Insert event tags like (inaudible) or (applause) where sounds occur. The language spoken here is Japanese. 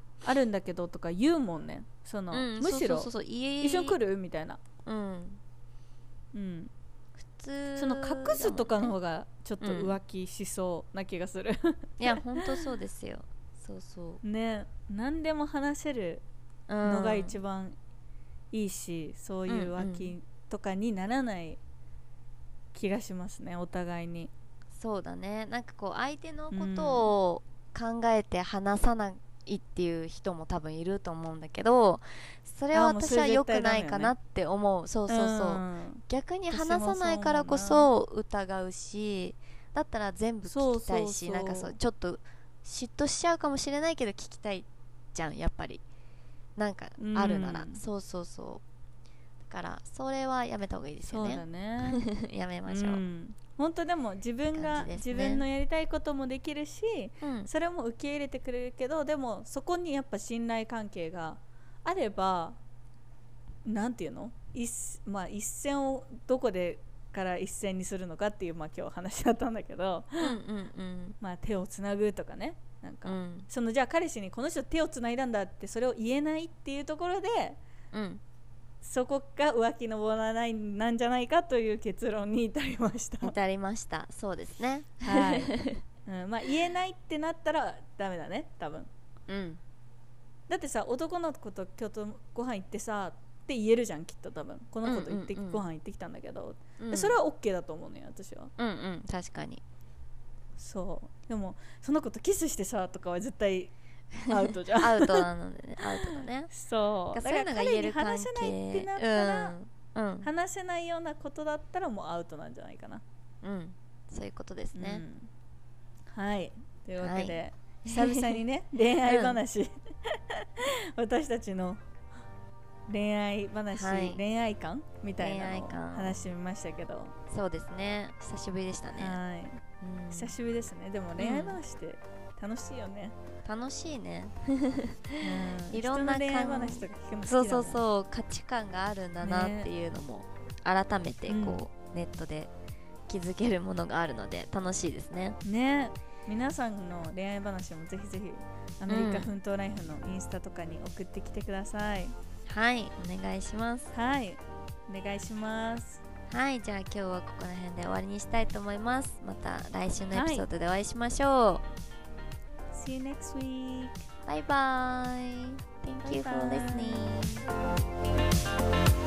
あるんだけどとか言うもんねその、うんむしろそうそうそうそう家一緒に来るみたいな、うんうん、普通その隠すとかのが方がちょっと浮気しそうな気がする、 (laughs) いや本当そうですよそうそうね何でも話せるうんのが一番いいし、そういう浮うん気とかにならない気がしますねお互いにそうだねなんかこう相手のことを考えて話さないっていう人も多分いると思うんだけどそれはあもうそ私れは良く絶対ダないメよねかなって思うそうそうそう、ん逆に私も話さないからこそ疑うしだったら全部聞きたいしそうそうそうなんかそうちょっと嫉妬しちゃうかもしれないけど聞きたいじゃんやっぱりなんかあるなら、うんそうそうそうだからそれはやめた方がいいですそようだねね (laughs) やめましょう、ん、本当でも自分ってが、感じですね自分のやりたいこともできるしうんそれも受け入れてくれるけどでもそこにやっぱ信頼関係があればなんていうの一,、まあ、一線をどこでから一線にするのかっていう、まあ、今日話だったんだけど、うんうんうんまあ、手をつなぐとかねなんか、うんそのじゃあ彼氏にこの人手をつないだんだってそれを言えないっていうところでうんそこが浮気のボーダーラインなんじゃないかという結論に至りまし (laughs) た。至りましたそうですねはい、うん、まあ言えないってなったらダメだね多分 (laughs) うんだってさ男の子と今日とご飯行ってさって言えるじゃんきっと多分この子と行って、うんうんうんご飯行ってきたんだけど、うでんそれは OK だと思うのよ私はうんうん確かにそうでもその子とキスしてさとかは絶対アウトじゃ (laughs) んアウトなのでねアウトだね (laughs) そうそういうのが言えるだから関彼に話係せないってなったら、うん、うん話せないようなことだったらもうアウトなんじゃないかな、うん、そういうことですね。うんはいというわけで、は久々 (laughs) にね恋愛話、 (laughs) 私たちの恋愛話、はい恋愛観みたいなのを恋愛観話してみましたけど、そうですね。久しぶりでしたね。はいうん久しぶりですねでも恋愛話って楽しいよね、楽しいね。うんいろんな人の恋愛感話とか聞くの好きだもんそうそうそう、価値観があるんだなっていうのも、改めてこう、ネットで気づけるものがあるので楽しいですね。ね皆さんの恋愛話もぜひぜひアメリカ奮闘ライフのインスタとかに送ってきてください、はい、お願いします。はいお願いしますはい、じゃあ今日はここら辺で終わりにしたいと思います。また来週のエピソードでお会いしましょう。 See you next week バイバイ Thank you for Bye bye